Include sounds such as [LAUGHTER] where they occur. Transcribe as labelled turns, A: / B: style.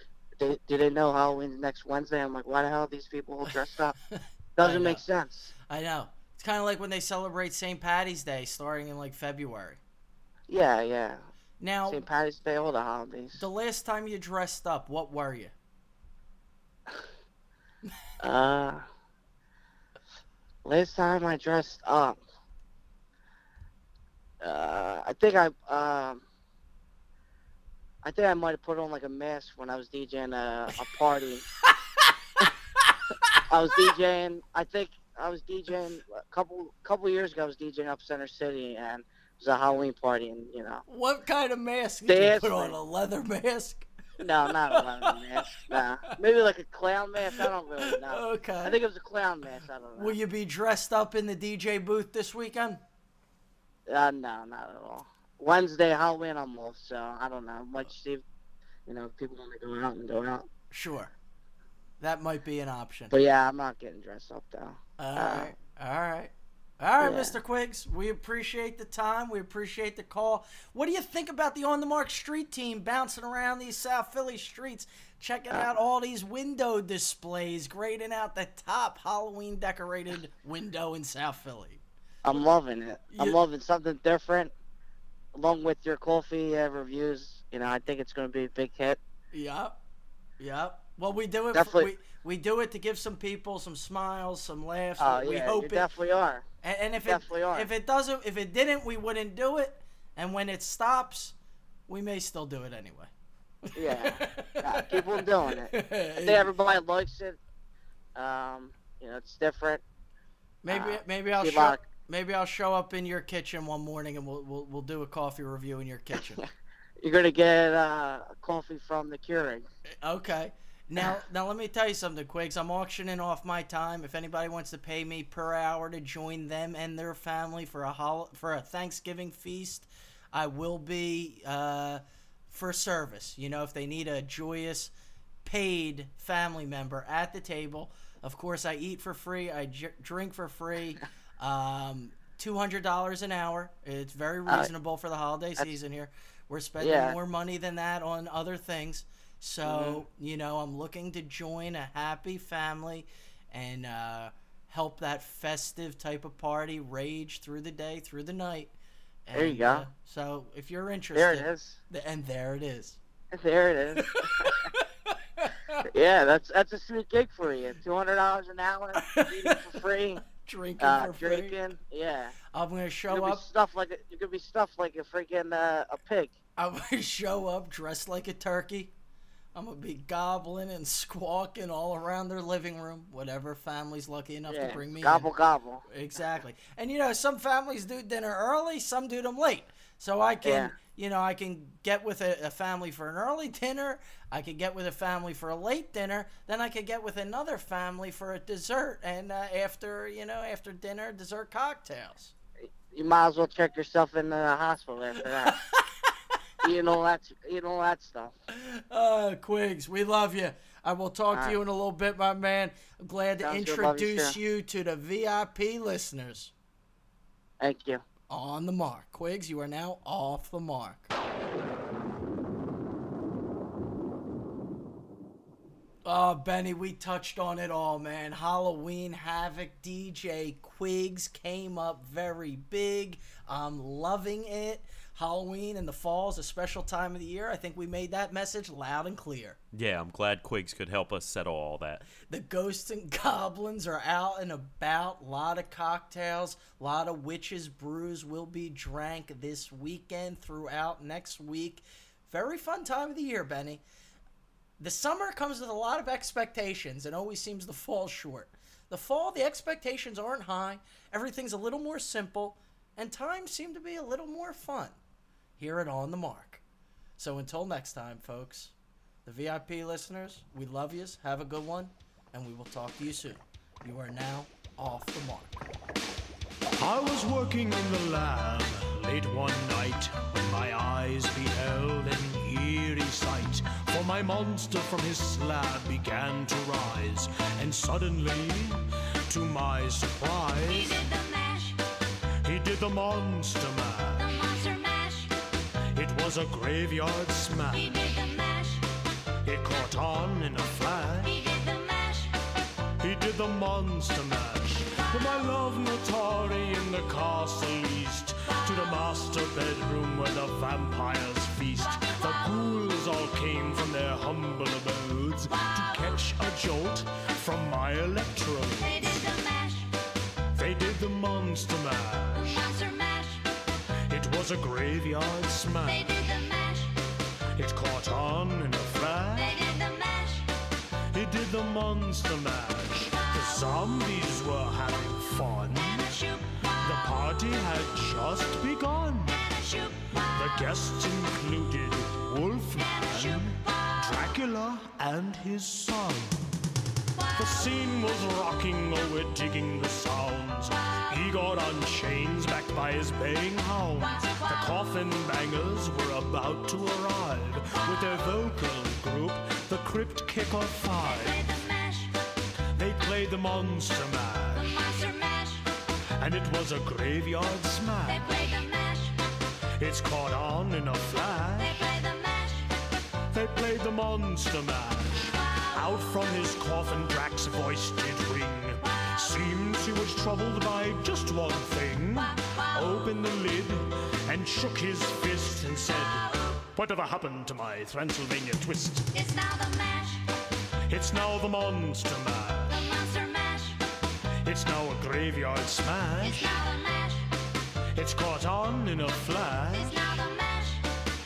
A: they, do they know Halloween's next Wednesday? I'm like, why the hell are these people all
B: [LAUGHS]
A: dressed up?
B: I know.
A: Doesn't make sense.
B: i know it's kind of like when they celebrate st patty's day starting in like february
A: Yeah, yeah.
B: now
A: St. Patty's Day, all the holidays.
B: the last time you dressed up what were you
A: Uh, last time I dressed up, uh, I think I, um, I think I might have put on like a mask when I was DJing a, a party. I was DJing. I think I was DJing a couple couple years ago. I was DJing up Center City, and it was a Halloween party, and you know,
B: What kind of mask
A: They
B: did you
A: asked
B: put
A: me.
B: on? A leather
A: [LAUGHS]
B: mask?
A: no, not a Halloween mask. Nah, maybe like a clown mask. I don't really know.
B: [LAUGHS] Okay.
A: I think it was a clown mask. I don't know.
B: Will you be dressed up in the DJ booth this weekend?
A: Uh, no, not at all. Wednesday, Halloween, I'm off, so I don't know. Much see, if, you know, if people want to go out and go out.
B: Sure. That might be an option.
A: But yeah, I'm not getting dressed up though.
B: All right. All right. All right,
A: Yeah.
B: Mr. Quiggs. We appreciate the time. We appreciate the call. What do you think about the on the mark street team bouncing around these South Philly streets, checking
A: Uh.
B: out all these window displays, grading out the top Halloween decorated window in South Philly?
A: I'm loving it. I'm
B: You-
A: loving something different. Along with your coffee uh, reviews, you know, I think it's going to be a big hit.
B: Yep. Yep. Well, we do it. For,
A: Definitely.
B: we, we do it to give some people some smiles, some laughs.
A: Oh
B: we
A: yeah,
B: hope
A: you
B: it.
A: definitely are.
B: and, and if it
A: definitely are.
B: if it doesn't, if it didn't, we wouldn't do it. And when it stops, we may still do it anyway. [LAUGHS]
A: Yeah, Nah, keep on doing it. I think everybody likes it. Um, you know, it's different.
B: maybe
A: uh,
B: maybe I'll
A: good
B: show
A: luck. [LAUGHS]
B: maybe I'll show up in your kitchen one morning and we'll we'll, we'll do a coffee review in your kitchen.
A: You're gonna get uh, a coffee from the Keurig.
B: Okay. Now,
A: Ah.
B: now let me tell you something, Quigs. I'm auctioning off my time. If anybody wants to pay me per hour to join them and their family for a hol- for a Thanksgiving feast, I will be uh, for service. You know, if they need a joyous, paid family member at the table, of course I eat for free. I j- drink for
A: [LAUGHS]
B: free. Um, Two hundred dollars an hour. It's very
A: Uh,
B: reasonable for the holiday season here. We're spending
A: Yeah.
B: more money than that on other things. So,
A: Mm-hmm.
B: you know, I'm looking to join a happy family and uh, help that festive type of party rage through the day, through the night. And,
A: There you go.
B: uh, so, if you're interested,
A: There it is.
B: th- and there it is.
A: There
B: [LAUGHS]
A: it is. yeah, that's that's a sweet gig for you. Two hundred dollars an hour, eating for
B: [LAUGHS]
A: free,
B: Drinking
A: uh,
B: for free.
A: drinking. Yeah,
B: I'm gonna
A: you're
B: show
A: gonna be
B: up.
A: stuffed like a, you're gonna be stuffed like a freaking uh, a pig.
B: I'm gonna [LAUGHS] show up dressed like a turkey. I'm gonna be gobbling and squawking all around their living room. Whatever family's lucky enough
A: Yeah,
B: to bring me in.
A: gobble gobble.
B: Exactly. And you know, some families do dinner early, some do them late. So I can,
A: Yeah.
B: you know, I can get with a, a family for an early dinner. I could get with a family for a late dinner. Then I could get with another family for a dessert and uh, after, you know, after dinner, dessert cocktails.
A: You might as well check yourself in the hospital after
B: [LAUGHS]
A: that. eating all that, eating all that stuff.
B: Uh, Quigs, we love you. I will talk to
A: Alright.
B: you in a little bit, my man. I'm glad to
A: Sounds good. Love you,
B: introduce
A: sir.
B: you to the VIP listeners
A: Thank you.
B: on the mark. Quigs, you are now off the mark. Oh, Benny, we touched on it all, man. Halloween Havoc DJ Quigs came up very big. I'm loving it. Halloween in the fall is a special time of the year. I think we made that message loud and clear.
C: Yeah, I'm glad Quigs could help us settle all that.
B: The ghosts and [LAUGHS] goblins are out and about. Lot of cocktails, lot of witches brews will be drank this weekend throughout next week. Very fun time of the year, Benny. The summer comes with a lot of expectations and always seems to fall short. The fall, the expectations aren't high. Everything's a little more simple, and times seem to be a little more fun. Here at On the Mark. So until next time, folks. The VIP listeners, we love yous. Have a good one, and we will talk to you soon. You are now off the mark.
D: I was working in the lab late one night when my eyes beheld an eerie sight. For my monster from his slab began to rise, and suddenly, to my
E: He
D: surprise,
E: did the mash,
D: he did the monster
E: the
D: mash.
E: monster mash.
D: It was a graveyard
E: He
D: smash.
E: did the mash.
D: It caught on in a flash.
E: He did the mash.
D: He did the monster mash. With my love Natari in the castle east. To the master bedroom where the vampires feast. The ghouls all came from their humble abodes to catch a jolt from my electrode.
E: They did the mash,
D: They did the monster mash.
E: the monster mash.
D: It was a graveyard
E: They
D: smash.
E: did the mash.
D: It caught on in a flash.
E: They did the mash.
D: He did the monster mash. The zombies were having fun.
E: And a shoop,
D: The party had just begun.
E: and a shoop,
D: The guests included
E: and a shoop.
D: Wolfman, Dracula, and his son. The scene was rocking, oh, we're digging the sounds. Igor on chains, backed by his baying hounds. The coffin bangers were about to arrive with their vocal group, the Crypt Kicker Five.
E: Did the mash,
D: They played the Monster
E: the
D: Man,
E: monster mash.
D: and it was a graveyard
E: They
D: smash.
E: played the mash.
D: It's caught on in a flash.
E: They played the mash.
D: They played the monster mash. Out from his coffin, Drax's voice did ring. Seems he was troubled by just one thing. Opened the lid and shook his fist and said, Whatever happened to my Transylvania twist?
E: It's now the mash,
D: It's now the monster mash.
E: the monster mash.
D: It's now a graveyard
E: It's
D: smash.
E: now the mash.
D: It's caught on in a flash.
E: It's now the mash.